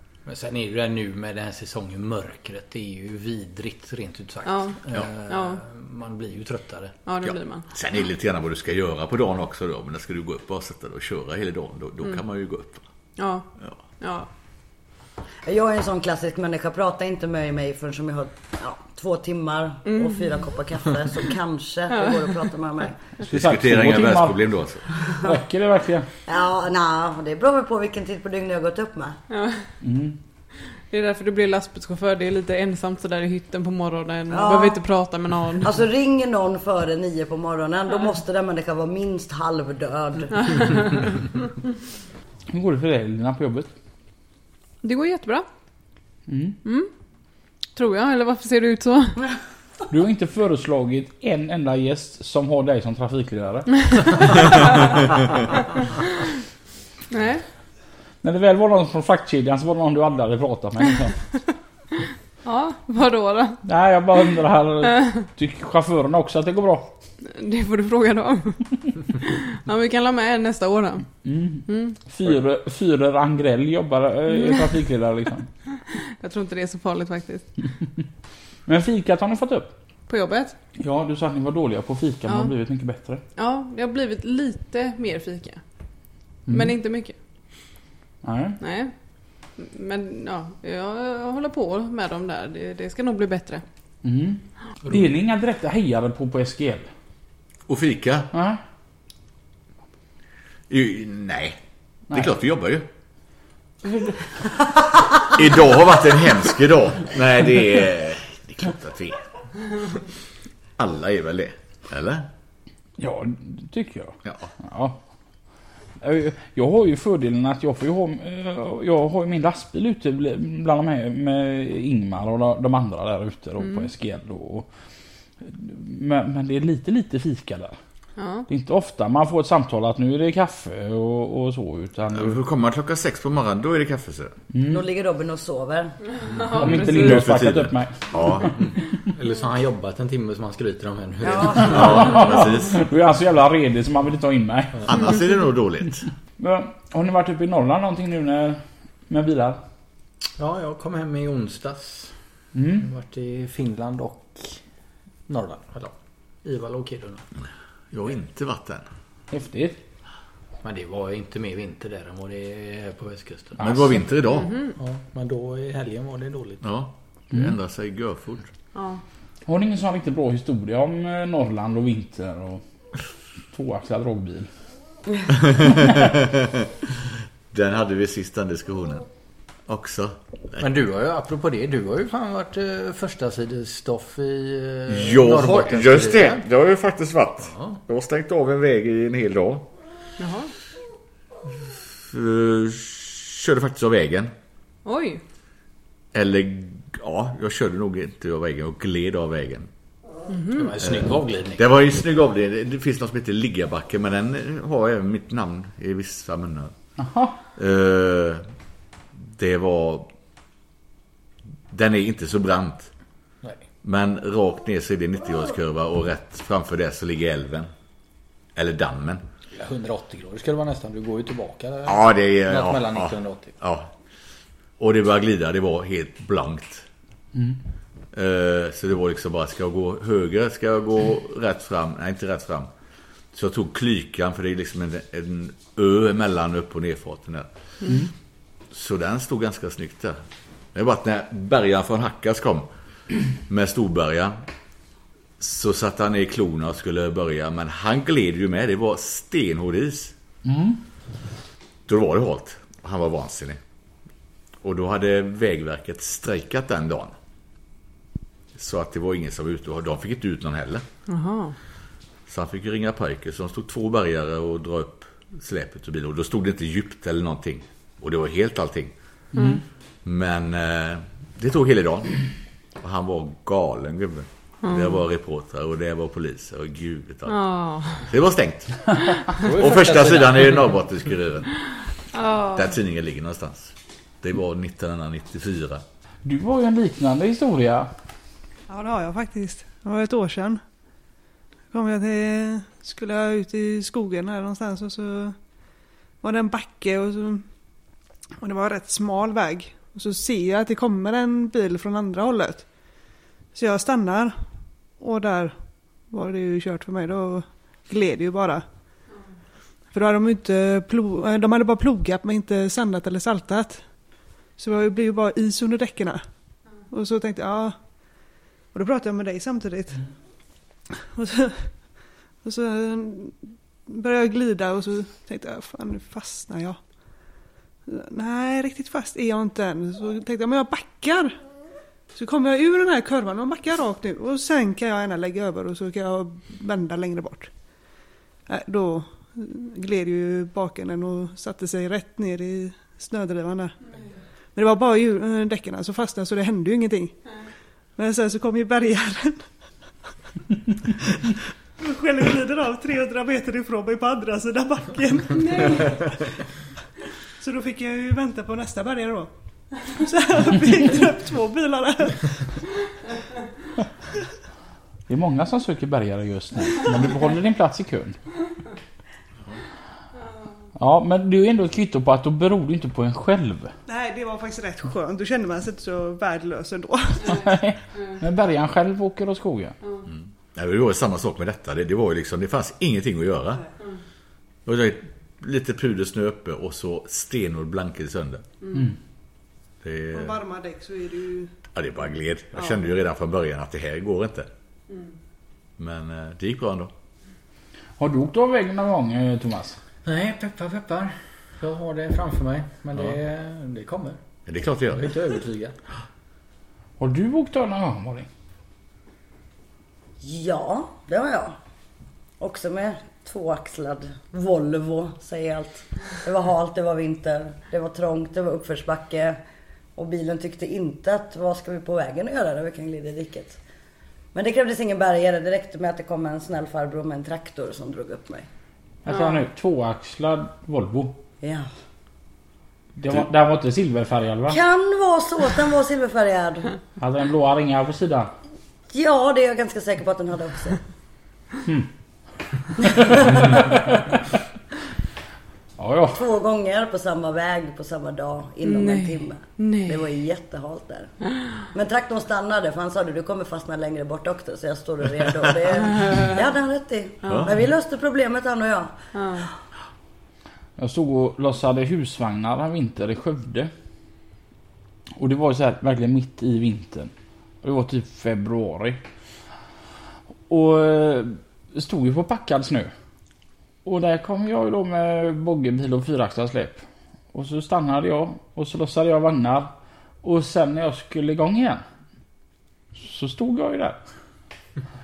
Men sen är det ju det nu med den här säsongen mörkret. Det är ju vidrigt rent ut sagt. Ja. Eh, Ja. Man blir ju tröttare. Ja, det Ja. blir man. Sen är det lite grann vad du ska göra på dagen också då. Men när ska du gå upp och sätta dig och köra hela dagen. Då, Mm. då kan man ju gå upp. Ja. Ja. ja. Jag är en sån klassisk människa. Prata inte med mig förrän som jag har ja, två timmar och fyra koppar kaffe. Så kanske det går att prata med mig. Diskutera Två inga timmar. världsproblem då alltså. Räcker det verkligen? Ja, nej, det beror väl på vilken tid på dygnet jag har gått upp med. Det är därför du blir lastbilschaufför. Det är lite ensamt sådär i hytten på morgonen. Man Ja. behöver inte prata med någon. Alltså ringer någon före nio på morgonen då måste den människan vara minst halvdöd. Hur går det för dig Lina på jobbet? Det går jättebra. Mm. Tror jag, eller varför ser det ut så? Du har inte föreslagit en enda gäst som har dig som trafikledare. Nej. När det väl var någon från fraktkedjan så var det någon du aldrig hade pratat med. Liksom. Ja, vadå då? Nej, jag bara undrar. Tycker chaufförerna också att det går bra? Det får du fråga dem. ja, vi kan la med en nästa år då. Mm. Fyre, Fyrer Angrell jobbar eh, är trafikledare liksom. Jag tror inte det är så farligt faktiskt. Men fikat har ni fått upp? På jobbet? Ja, du sa att ni var dåliga på fika men Ja. har blivit mycket bättre. Ja, det har blivit lite mer fika. Mm. Men inte mycket. Nej. Nej. Men ja, jag håller på med dem där. Det, det ska nog bli bättre. Mm. Det är ni inga direkta hejare på på SGL? Och fika? Nej. I, nej. Det Nej. är klart vi jobbar ju. Idag har varit en hemsk dag. Nej det är... Det är klart att vi är. Alla är väl det. Eller? Ja, det tycker jag. Ja. Ja. Eh, Jag har ju fördelen att jag får ju ha, eh, jag har ju min lastbil ute bl- bland de här med Ingmar och de- de andra där ute då på SGL. Och, och, men, men det är lite, lite fika där. Ja. Det är inte ofta man får ett samtal att nu är det kaffe och, och så utan Vi får komma klockan sex på morgonen, då är det kaffe så. Då ligger Robin och sover. om inte Nu Linda har för sparkat tiden. upp mig. Ja, Eller så har han jobbat en timme som han skryter om här nu. ja precis. Då är han så jävla redig så man vill inte ha in mig. Annars är det nog dåligt. Men, har ni varit uppe i Norrland någonting nu när, med bilar? Ja, jag kom hem i onsdags. Jag har varit i Finland och Norrland. Eller Ivala och Kiruna. Jag har inte varit där. Häftigt. Men det var ju inte mer vinter där än vad det är här på västkusten. Men det var vinter idag. Ja, men då i helgen var det dåligt. Ja. Mm-hmm. Det ändrar sig görfort. Ja. Har ni ingen sån riktigt bra historia om eh, Norrland och vinter och tvåaxlad dragbil? Den hade vi sist den diskussionen. Också. Men du har ju, apropå det, du har ju fan varit eh, första sidesstoff i eh, Jag har, Norrbottens- just det, det har ju faktiskt varit. Jag har stängt av en väg i en hel dag. Jaha. Eh, Körde faktiskt av vägen. Oj. Eller ja, jag körde nog inte av vägen och gled av vägen. Det var en Eh. snygg avglidning. Det var ju en snygg avdelning. Det finns något som heter Liggabacke men den har även mitt namn i vissa munnar. Jaha. Eh, det var... Den är inte så brant. Nej. Men rakt ner så är det 90-gradskurva och rätt framför det så ligger älven. Eller dammen. 180 grader ska det vara nästan. Du går ju tillbaka. där. Ja, det är... Något Ja, mellan ja, 90 och 180. Ja. Och det började glida. Det var helt blankt. Eh, så det var liksom bara, ska jag gå höger? Ska jag gå rätt fram? Nej, inte rätt fram. Så jag tog klykan, för det är liksom en, en ö mellan upp och nerfarten där. Så den stod ganska snyggt där. Det var att när bärgaren från Hackas kom med storbärgaren så satte han ner klorna och skulle börja men han gled ju med. Det var stenhård is. Då var det halt. Han var vansinnig. Och då hade Vägverket strejkat den dagen. Så att det var ingen som var ute och de fick inte ut någon heller. Jaha. Så han fick ju ringa Pajker. Så de stod två bärgare och dra upp släpet ur bilen. Och då stod det inte djupt eller någonting. Och det var helt allting. Mm. Men eh, det tog hela dagen. Och han var galen gubben. Det var reportrar och det var poliser och gud vet allt. Ja. Det var stängt. Då är Och första sidan är ju Norrbottens-Kuriren. Där tidningen ligger någonstans. Det var 1994. Du har ju en liknande historia. Ja, det har jag faktiskt. Det var ett år sedan. Kom jag till, skulle jag ut i skogen här någonstans och så var det en backe och, så, och det var en rätt smal väg. Och så ser jag att det kommer en bil från andra hållet. Så jag stannar och där var det ju kört för mig. Då gled ju bara. För då hade de ju inte plo, eh, de hade bara plogat men inte sandat eller saltat. Så det blev ju bara is under däcken. Och så tänkte jag, ja och då pratade jag med dig samtidigt. Och så, och så började jag glida och så tänkte jag, fan nu fastnar jag. Nej, riktigt fast är jag inte än. Så tänkte jag, men jag backar. Så kommer jag ur den här kurvan, man backar rakt nu och sen kan jag gärna lägga över och så kan jag vända längre bort. Nej, Då gled ju bakänden och satte sig rätt ner i snödrivan där. Men det var bara hjul- eh, däcken som fastnade så det hände ju ingenting. Men sen så kom ju bärgaren. Och Själv glider av 300 meter ifrån mig på andra sidan backen. Så då fick jag ju vänta på nästa bärgare då. Så jag fick upp två bilar där. Det är många som söker bärgare just nu. Men du behåller din plats i kön. Ja, men du är ändå ett kvitto på att då beror du inte på en själv. Nej, det var faktiskt rätt skönt. Då kände man sig inte så värdelös ändå. Men bärgaren själv åker åt skogen. Nej, men Det var ju samma sak med detta. Det, det var ju liksom, det fanns ingenting att göra. Och det, var lite pudersnö uppe och så stenhård blankade sönder. Det, Med varma däck så är det ju... ja, det bara gled. Jag kände ju redan från början att det här går inte. Men eh, det gick bra ändå. Har du åkt av vägen någon gång, eh, Thomas? Nej, peppar peppar. Jag har det framför mig. Men det, det kommer. Men det är klart det gör Jag är det. inte övertygad. Har du åkt av någon gång, Malin? Ja, det har jag. Också med tvåaxlad Volvo, säger allt. Det var halt, det var vinter, det var trångt, det var uppförsbacke. Och bilen tyckte inte att, vad ska vi på vägen att göra då? Vi kan glida i diket. Men det krävdes ingen bärgare, det räckte med att det kom en snäll farbror med en traktor som drog upp mig. Vänta nu, tvåaxlad Volvo. Ja. Det var, den var inte silverfärgad va? Kan vara så att den var silverfärgad. Hade den blåa ringar på sidan? Ja, det är jag ganska säker på att den hade också. Ja, ja. Två gånger på samma väg på samma dag inom en Nej. timme. Nej. Det var jättehalt där. Men traktorn stannade för han sa det, du kommer fastna längre bort också så jag står redo. Det, det hade han rätt i. Men vi löste problemet han och jag. Jag stod och lossade husvagnar en vinter i Skövde. Och det var ju så här, verkligen mitt i vintern. Och det var typ februari. Och eh, stod ju på packad snö. Och där kom jag ju då med boggebil och fyraxlad släp. Och så stannade jag och så lossade jag vagnar. Och sen när jag skulle igång igen. Så stod jag ju där.